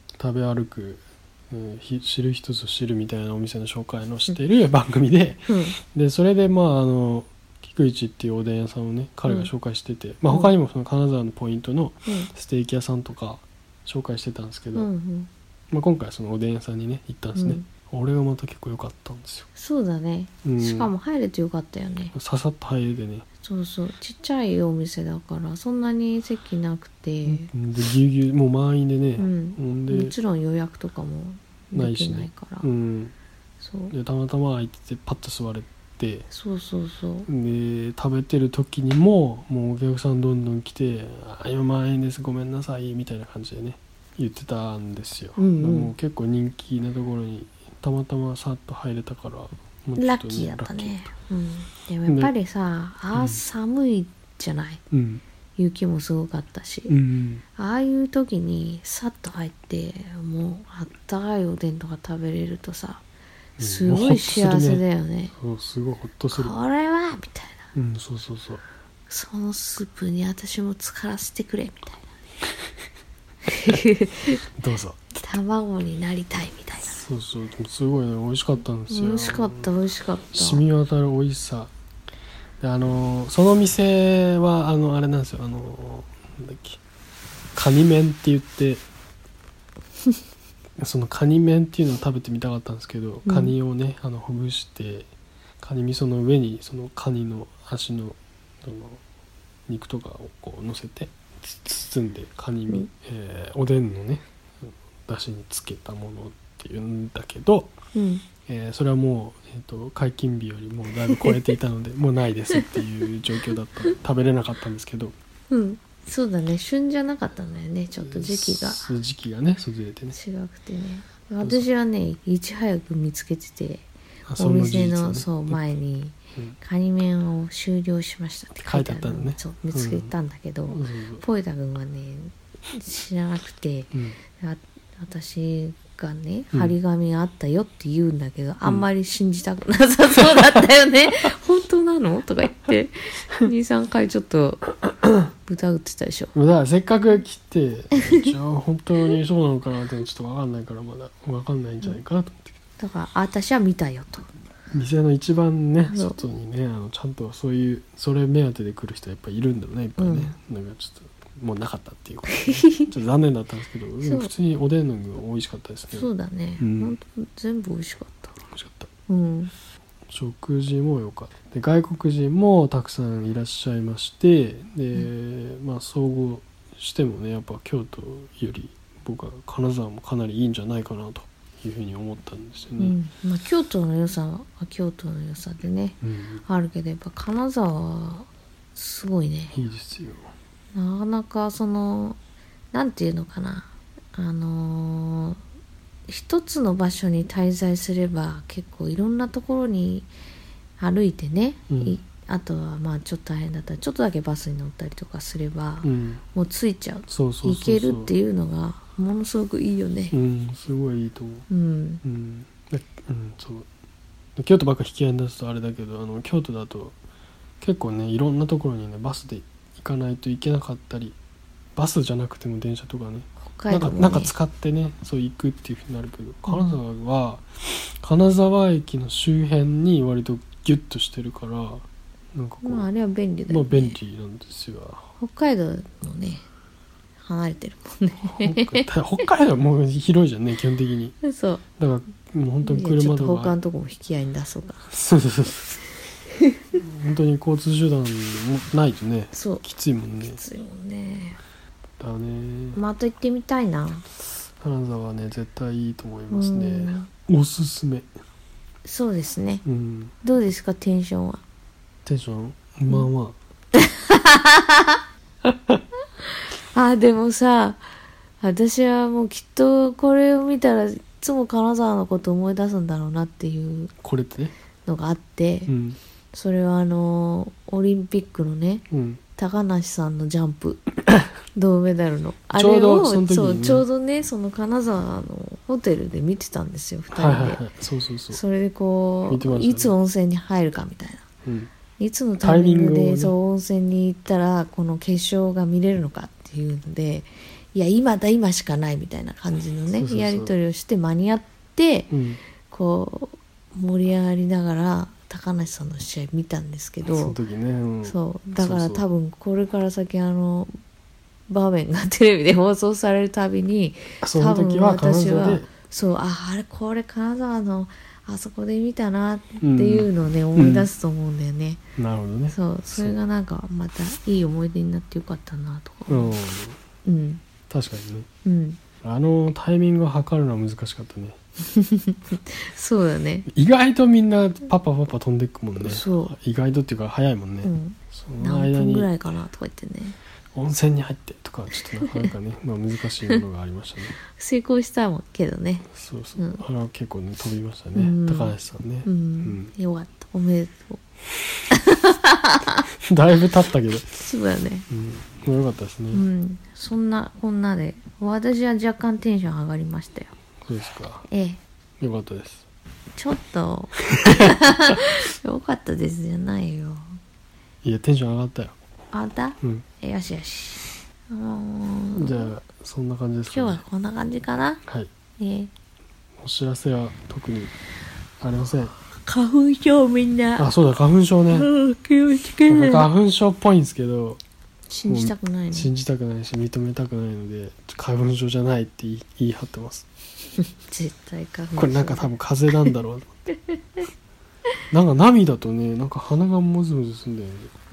食べ歩く、えーひ知る人ぞ知るみたいなお店の紹介のして る番組で、うんでそれでまああの菊市っていうおでん屋さんをね彼が紹介してて、まあ、うん他にもその金沢のポイントのステーキ屋さんとか紹介してたんですけうんうど、んうんまあ、今回そのおでん屋さんにね行ったんですね、俺がまた結構良かったんですよ、そうだねうんしかも入れてよかったよねささっと入れてね、そうそうちっちゃいお店だからそんなに席なくてうんでぎゅうぎゅうもう満員でね、うんほんもでちろん予約とかもできないからうんそうでたまたま空いててパッと座れてそうそうそうで食べてる時にももうお客さんどんどん来て「あ今満員ですごめんなさい」みたいな感じでね言ってたんですよ、うんうんも結構人気なところにたまたまさっと入れたからもうちょっとねラッキーだったねうんでもやっぱりさあー寒いじゃないうん雪もすごかったし、うんああいう時にさっと入ってもうあったかいおでんとか食べれるとさうんすごい幸せだよね,、そうすごいホッとするこれはみたいなうんそうそうそうそのスープに私も浸からせてくれみたいどうぞな卵になりたいみたいなそうそうでもすごいね美味しかったんですよ美味しかった美味しかった染み渡る美味しさであのその店はあのあれなんですよあのなんだっけカニ麺って言って そのカニ麺っていうのを食べてみたかったんですけどうんカニをね、あのほぐしてカニ味噌の上にそのカニの足のその肉とかをこう乗せてつ包んでカニ身、うんえーおでんのねだしにつけたものっていうんだけど、うんえーそれはもう、えー、と解禁日よりもだいぶ超えていた のでもうないですっていう状況だったので食べれなかったんですけどうんそうだね旬じゃなかったんだよねちょっと時期がそう時期がねそうずれてね違くてね私はねいち早く見つけててあおの店事実のをねそう前にうん「カニ面を終了しました」って書いてある書いてあったのねそう見つけたんだけど、そうそうそうポイタ君はね知らなくてうんあ私がねうん張り紙があったよって言うんだけど、あんまり信じたくなさそうだったよね「本当なの?」とか言って23回ちょっと疑ってたでしょもうだからせっかく来てじゃあ本当にそうなのかなってちょっと分かんないからまだ分かんないんじゃないかなと思ってだからあ私は見たよと店の一番ねそう外にねあのちゃんとそういうそれ目当てで来る人はやっぱいるんだろうねいっぱいね、なんかちょっともうなかったっていうことでね ちょっと残念だったんですけどうんそう普通におでんの具が美味しかったですねそうだね、うほんん、本当全部美味しかった美味しかったうん食事も良かったで外国人もたくさんいらっしゃいましてで、まあ総合してもねやっぱ京都より僕は金沢もかなりいいんじゃないかなというふうに思ったんですようね。んまあ、京都の良さは京都の良さでねうんあるけどやっぱ金沢はすごいねいいですよ。なかなかそのなんていうのかなあのー一つの場所に滞在すれば結構いろんなところに歩いてね、うんいあとはまあちょっと大変だったらちょっとだけバスに乗ったりとかすれば、うん、もう着いちゃうそうそうそう行そうけるっていうのがものすごくいいよね。うん、すごいいいと思う。うんうん、でうん、そう京都ばっか引き合いに出すとあれだけどあの京都だと結構ねいろんなところにねバスで行かないといけなかったりバスじゃなくても電車とかねな北海んか道も、ね、なんか使ってねそう行くっていうふうになるけど金沢は、金沢駅の周辺に割とギュッとしてるからなんかこう、まあまああれは便利だよね。便利なんですよ 北海道もね離れてるもん北ね海道北海道はもう広いじゃんね基本的にそうだからもう本当にちょ車っとと他かのとこも引き合いに出そうかそうそうそうそう本当に交通手段もないとねそうききついもんねついもんねだねまた行ってみたいな金沢はね絶対いいと思いますうねんおすすめそうですねうんどうですかテンションはテンションまあまああでもさ私はもうきっとこれを見たらいつも金沢のこと思い出すんだろうなっていうこれってねのがあって、うんそれはあのーオリンピックのねうん高梨さんのジャン プ銅メダルのあちょうれどをその時にねうちょうどねその金沢のホテルで見てたんですよ2人で、はいはいはいそうそうそうそれでこ見てまう、したねいつ温泉に入るかみたいなうんいつのタイミングタイミングをでねそう温泉に行ったらこの結晶が見れるのかっていうのでいや今だ今しかないみたいな感じのそうねそうそうやり取りをして間に合ってうんこう盛り上がりながら高梨さんの試合見たんですけそのど時ねうんそうだからそうそう多分これから先あの場面がテレビで放送されるたびにその時は多分金私沢はでそうああれこれ金沢のあそこで見たなっていうのをね、思い出すと思うんだよね、なるほどねそうそれがなんかまたいい思い出になってよかったなとかうんうん確かにねうんあのタイミングを測るのは難しかったねそうだね意外とみんなパパパパ飛んでいくもんねそう意外とっていうか早いもんねうんその何間分にぐらいかなとか言ってね温泉に入ってとかはちょっとなかなか ねまあ難しいものがありましたね成功したもんけどねそうそう、うんあれは結構ね飛びましたね、うん高橋さんね、うん、よかったおめでとう だいぶ経ったけど、そうだねうん、よかったですね、うんそんなこんなで私は若干テンション上がりましたよそうですかええよかったですちょっ とよかったですじゃないよいやテンション上がったよ、あんたうん、よしよしうーんじゃ今あそんな感じです日か、ね、はこんな感じかなはいええお知らせは特にありません花粉症みんなあそうだ花粉症ねうん気をつけななんか花粉症っぽいんですけど信じたくないね信じたくないし認めたくないのでちょ花粉症じゃないって言い言い張ってます絶対花粉症これなんか多分風邪なんだろうと思ってなんか涙とねなんか鼻がもずもずすんだよね